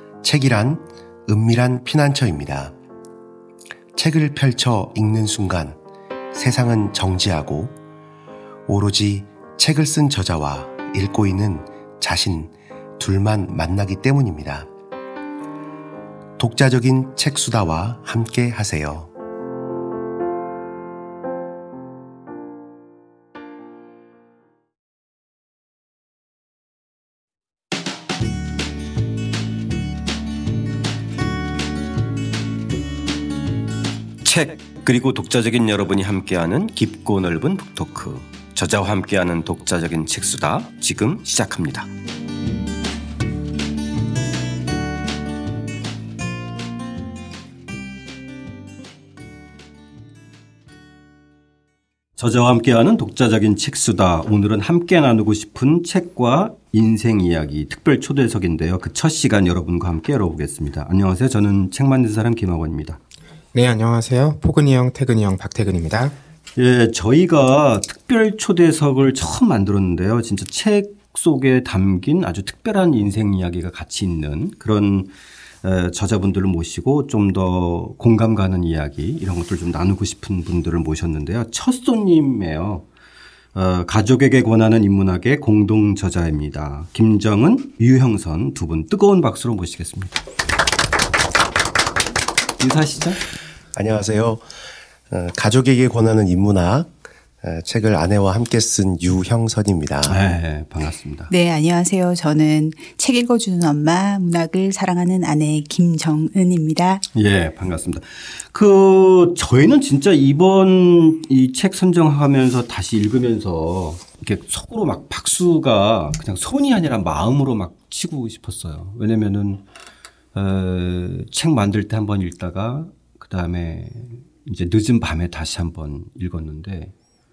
책이란 은밀한 피난처입니다. 책을 펼쳐 읽는 순간 세상은 정지하고 오로지 책을 쓴 저자와 읽고 있는 자신 둘만 만나기 때문입니다. 독자적인 책 수다와 함께 하세요. 책 그리고 독자적인 여러분이 함께하는 깊고 넓은 북토크 저자와 함께하는 독자적인 책수다 지금 시작합니다. 저자와 함께하는 독자적인 책수다. 오늘은 함께 나누고 싶은 책과 인생 이야기 특별 초대석인데요. 그 첫 시간 여러분과 함께 열어보겠습니다. 안녕하세요. 저는 책 만든 사람 김학원입니다. 네, 안녕하세요. 포근이 형, 태근이 형, 박태근입니다. 예, 저희가 특별 초대석을 처음 만들었는데요. 진짜 책 속에 담긴 아주 특별한 인생 이야기가 같이 있는 그런 저자분들을 모시고 좀 더 공감 가는 이야기 이런 것들 좀 나누고 싶은 분들을 모셨는데요. 첫 손님이에요. 어, 가족에게 권하는 인문학의 공동 저자입니다. 김정은, 유형선 두 분 뜨거운 박수로 모시겠습니다. 인사하시죠. 안녕하세요. 어, 가족에게 권하는 인문학 책을 아내와 함께 쓴 유형선입니다. 네, 반갑습니다. 네, 안녕하세요. 저는 책 읽어주는 엄마, 문학을 사랑하는 아내 김정은입니다. 예, 반갑습니다. 그 저희는 진짜 이번 이 책 선정하면서 다시 읽으면서 이렇게 속으로 막 박수가 그냥 손이 아니라 마음으로 막 치고 싶었어요. 왜냐면은 어, 책 만들 때 한번 읽다가 그 다음에 이제 늦은 밤에 다시 한번 읽었는데